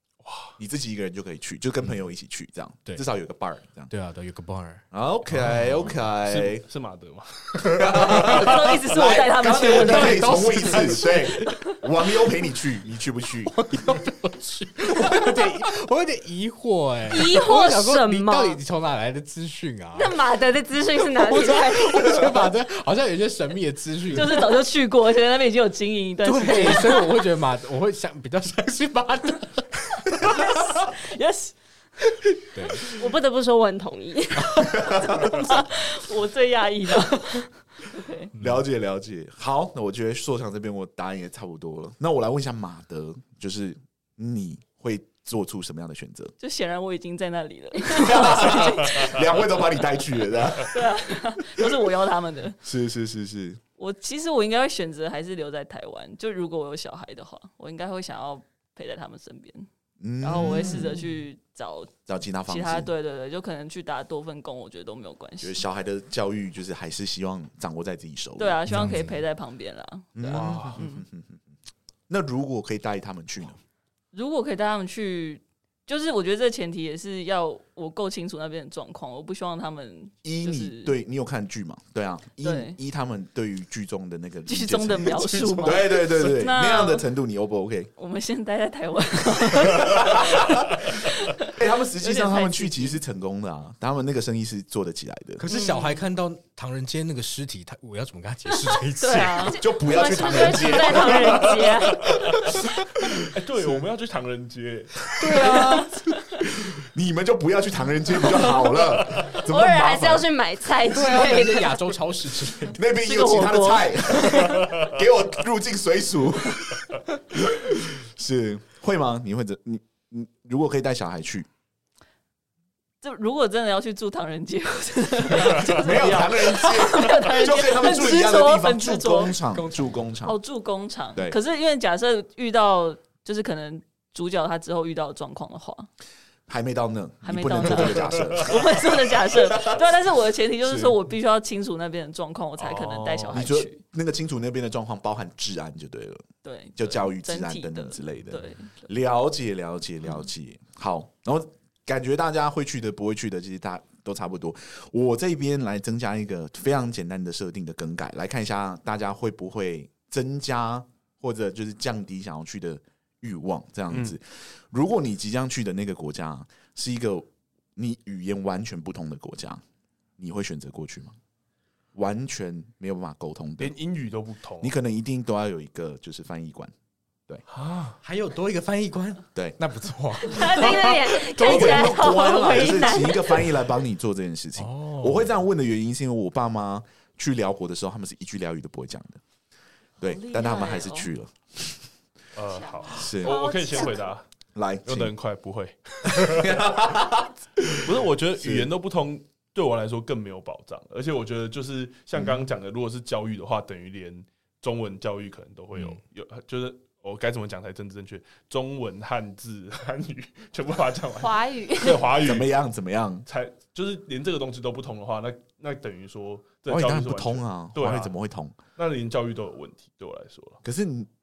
你自己一个人就可以去，就跟朋友一起去，这样，对至少有个伴儿，这样。对啊，对，有个 bar。 OK OK，哎是是马德吗？ 说一直是我带他们去，我可以 重问一次，对，网友陪你去，你去不 去？我有点， 我有点疑惑哎、疑我惑想说什你到底么？你从哪来的资讯啊？那马德的资讯是哪里来的？ 我觉得马德好像有一些神秘的资讯，就是早就去过，而且在那边已经有经营一段时间。对，所以我会觉得马，我会想比较相信马德。 Yes，对，我不得不说，我很同意。我最讶异的。了解了解。好，那我觉得硕强这边我答案也差不多了。那我来问一下马德，就是你会做出什么样的选择？就显然我已经在那 里了， 两位都把你带去了，这样都是我邀他们的。是是是是，我其实我应该会选择还是留在台湾，就如果我有小孩的话，我应该会想要陪在他们身边，嗯然后我会试着去找找其他方其他，式。对对对，就可能去打多份工，我觉得都没有关就是系。小孩的教育，就是还是希望掌握在自己手里。嗯对啊，希望可以陪在旁边啦。对啊，哇，嗯那如果可以带他们去呢？如果可以带他们去，就是我觉得这前提也是要我够清楚那边的状况，我不希望他们依就你是对你有看剧嘛？对啊，依对依他们对于剧中的那个理解剧中的描述吗？对对对对，那那样的程度你 O 不 OK？我们先待在台湾，哎，他们实际有点上太他们刺去其实是成功的啊，他们那个生意是做得起来的， 可是小孩看到唐人街那个尸体，他我要怎么跟他解释这一切 对？ 啊，就不我要们去是不唐是会人住街。在唐人街啊？哎，对，我们要去唐人街，对啊，你们就不要去唐人街不就好了？怎偶么那么尔麻还是要烦？去买菜之对啊，类的。在亚洲超市之类的。那边也有其他的菜， 给我入境随俗。 是会吗？你会怎？你你如果可以带小孩去， 就如果真的要去住唐人街， 没有唐人街， 就跟他们住一样的地方， 很住执着工厂，住工哦，厂。住工厂。对可是因为假设遇到就是可能主角他之后遇到的状况的 话，还没到那，还你没不能到做这那个假设。 我会做的假设，哦对啊。但是我的前提就是是说我必须要清楚那边的状况，我才可能带小孩你说去。那个清楚那边的状况包含治安就对了，对，就对教育治整安体等等之类的对，了解了解了解。好，然后感觉大家会去的不会去的，其实大都差不多。我这边来增加一个非常简单的设定的更改，来看一下大家会不会增加或者就是降低想要去的欲望。这样子，如果你即将去的那个国家是一个你语言完全不同的国家，你会选择过去吗？完全没有办法沟通的，连英语都不同。你可能一定都要有一个就是翻译官。啊还有多一个翻译官，对那不错啊。他盯着眼，看起来好就为是难请。一个翻译来帮你做这件事情。 哦我会这样问的原因，是因为我爸妈去辽国的时候，他们是一句辽语都不会讲的，对好厉害，但他们还是哦去了。呃，好，是我我可以先回答，来，用的很请快，不会。不是，我觉得语言都不通，对我来说更没有保障。而且我觉得就是像刚刚讲的，如果是教育的话，等于连中文教育可能都会有嗯有，就是我该怎么讲才政治正确？中文、汉字、汉语全部把它讲完，华语对华语怎么样？怎么样？才就是连这个东西都不通的话，那那等于说这华个语当教然育是不完全通，啊，对啊华语怎么会通？那连教育都有问题，对我来说了。可是你